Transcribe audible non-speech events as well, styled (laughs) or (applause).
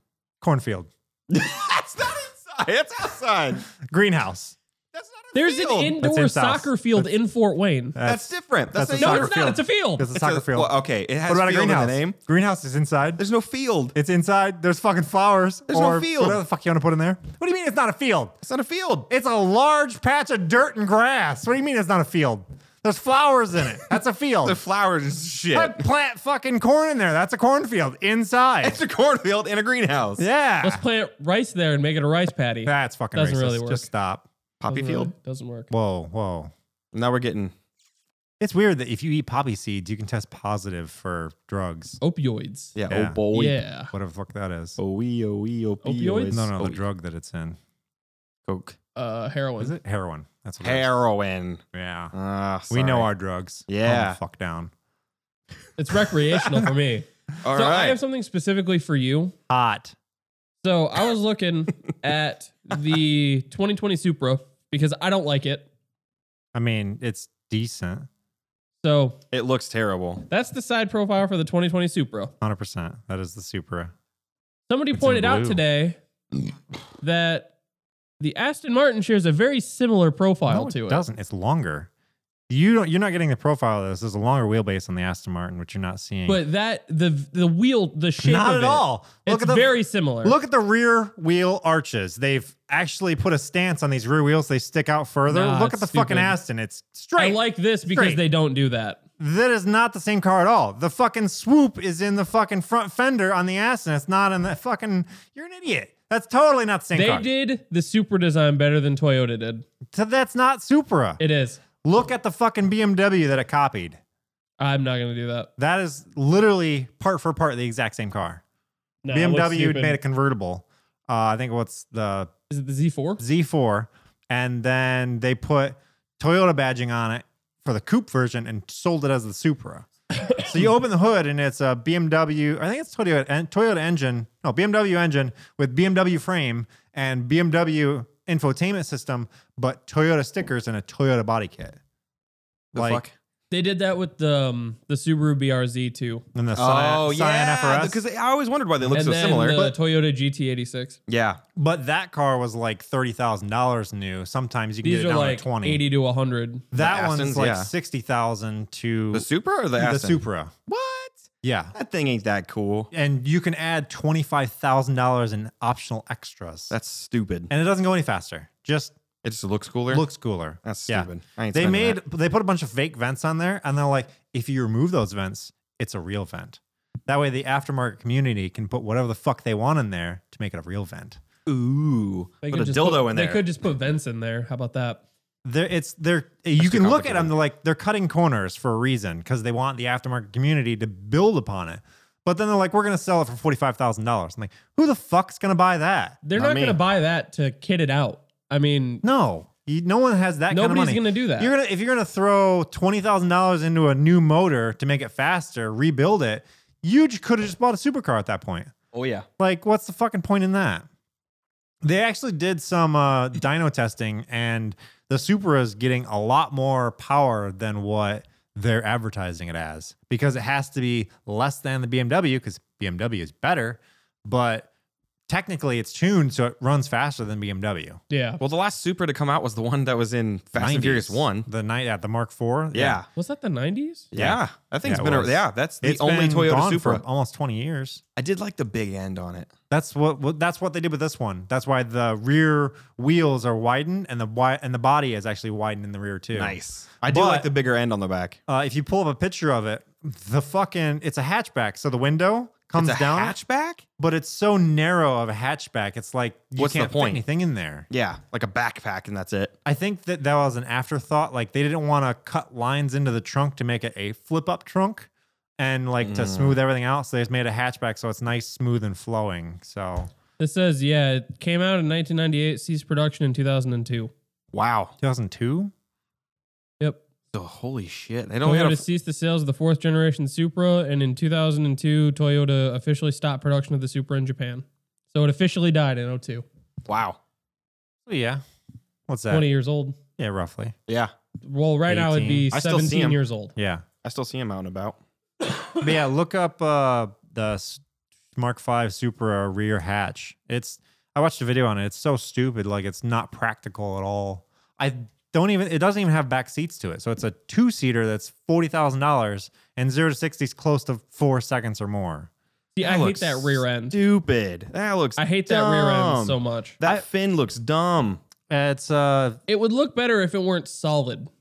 Cornfield, (laughs) That's not inside. That's outside. greenhouse. That's not a There's field. an indoor in South. soccer field in Fort Wayne. That's, different. That's, that's a a no, soccer it's not. It's a field. It's a soccer field. Oh. Well, okay, it has what about a field in greenhouse? the name. Greenhouse is inside. There's no field. it's inside. There's fucking flowers. There's no or field. Whatever the fuck you want to put in there. What do you mean it's not a field? It's not a field. It's a large patch of dirt and grass. What do you mean it's not a field? There's flowers in it. That's (laughs) a The field. flowers and shit. I plant fucking corn in there. That's a cornfield inside. It's a cornfield in a (laughs) greenhouse. Yeah. Let's plant rice there and make it a rice patty. That's fucking Doesn't racist. really work. Just stop. Poppy Doesn't field. really- doesn't work. Whoa, whoa. Now we're getting. It's weird that if you eat poppy seeds, you can test positive for drugs. Opioids. Yeah. Yeah. Oh boy. Yeah. Whatever the fuck that is. Oh wee. Oh wee. Opioids? No, no, the Opi- drug that it's in. Coke. Uh, heroin. Is it heroin? That's what it is. Heroin. Yeah. Ah, We know sorry. our drugs. Calm the Yeah. fuck down. It's recreational for (laughs) me. All so I right. have something specifically for you. Hot. So I was looking (laughs) at the 2020 Supra because I don't like it. I mean, it's decent. So it looks terrible. that's the side profile for the 2020 Supra. 100%. That is the Supra. Somebody It's in pointed out blue. today that the Aston Martin shares a very similar profile no, to it. it doesn't. It's longer. You don't, you're not getting the profile of this. There's a longer wheelbase on the Aston Martin, which you're not seeing. But that the the wheel the shape not of it, at all. It's Look at the very similar. Look at the rear wheel arches. They've actually put a stance on these rear wheels. They stick out further. Nah, Look at it's the fucking stupid. Aston. It's I straight. like this because Straight. they don't do that. that is not the same car at all. The fucking swoop is in the fucking front fender on the Aston. It's not in the fucking. You're an idiot. That's totally not the same They car. did the Supra design better than Toyota did. So that's not Supra. It is. Look at the fucking BMW that it copied. I'm not gonna do that. That is literally part for part the exact same car. No, it looks BMW stupid. made a convertible. Uh, I think what's the Is it the Z4? Z4, and then they put Toyota badging on it for the coupe version and sold it as the Supra. so you open the hood and it's a BMW. I think it's Toyota en- Toyota engine, no BMW engine with BMW frame and BMW infotainment system, but Toyota stickers and a Toyota body kit. The Like- fuck? They did that with the um, the Subaru BRZ too, And the Oh Scion, yeah. Scion FRS. Because I always wondered why they look and so then similar. the but Toyota GT86. yeah. but that car was like thirty thousand dollars new. Sometimes you can These get it are down like to twenty. 80 to 100. that The one's Astons, like yeah. sixty thousand to The Supra or the the Aston? Supra. What? Yeah. That thing ain't that cool. And you can add $25,000 in optional extras. That's stupid. and it doesn't go any faster. Just It just looks cooler. looks cooler. That's Yeah. stupid. I ain't They spending made that. they put a bunch of fake vents on there and they're like if you remove those vents, it's a real vent. That way the aftermarket community can put whatever the fuck they want in there to make it a real vent. ooh. They Put could a just dildo put- in there. They could just put vents in there. How about that? They're, it's they're you too can look at complicated. them they're like they're cutting corners for a reason because they want the aftermarket community to build upon it. But then they're like we're going to sell it for $45,000. I'm like who the fuck's going to buy that? They're Not not, me. going to buy that to kid it out. I mean, No. You, no one has that kind of nobody's money. going to do that. You're gonna if you're gonna throw twenty thousand dollars into a new motor to make it faster, rebuild it. You could have just bought a supercar at that point. oh yeah. Like, what's the fucking point in that? They actually did some uh, dyno testing, and the Supra is getting a lot more power than what they're advertising it as because it has to be less than the BMW because BMW is better, but technically it's tuned so it runs faster than BMW. yeah. Well, the last Supra to come out was the one that was in Fast and 90s. Furious One. the night at the Mark Four. Yeah. Was that the 90s? Yeah. That thing's Yeah, it been a, was. yeah, that's the It's only been Toyota gone Supra. for almost 20 years. I did like the big end on it. That's what, what that's what they did with this one. That's why the rear wheels are widened and the wi- and the body is actually widened in the rear too. I do But- like the bigger end on the back. Uh, if you pull up a picture of it, the fucking it's a hatchback. So the window comes it's a down, hatchback? but it's so narrow of a hatchback. It's like you What's the can't fit point? anything in there. Yeah, like a backpack and that's it. I think that that was an afterthought. Like they didn't want to cut lines into the trunk to make it a flip up trunk and like Mm. to smooth everything out. So they just made a hatchback so it's nice, smooth, and flowing. So This says, yeah, it came out in 1998, ceased production in 2002. Wow. 2002? Yep. So holy shit. They don't Toyota have ceased the sales of the fourth generation Supra, and in 2002, Toyota officially stopped production of the Supra in Japan. So it officially died in 02. Wow. Oh, yeah. What's that? 20 years old. Yeah, roughly. Yeah. Well, right now it'd be 18. I still see 17 him. years old. Yeah. I still see him out and about. But yeah, look up uh, the S- Mark V Supra rear hatch. It's, I watched a video on it. It's so stupid. Like it's not practical at all. I don't even, it doesn't even have back seats to it. So it's a two seater that's $40,000 and zero to 60 is close to four seconds or more. See, I hate that rear end. Stupid. That looks I hate that rear dumb. end so much. That fin looks dumb. It's, uh, It would look better if it weren't solid.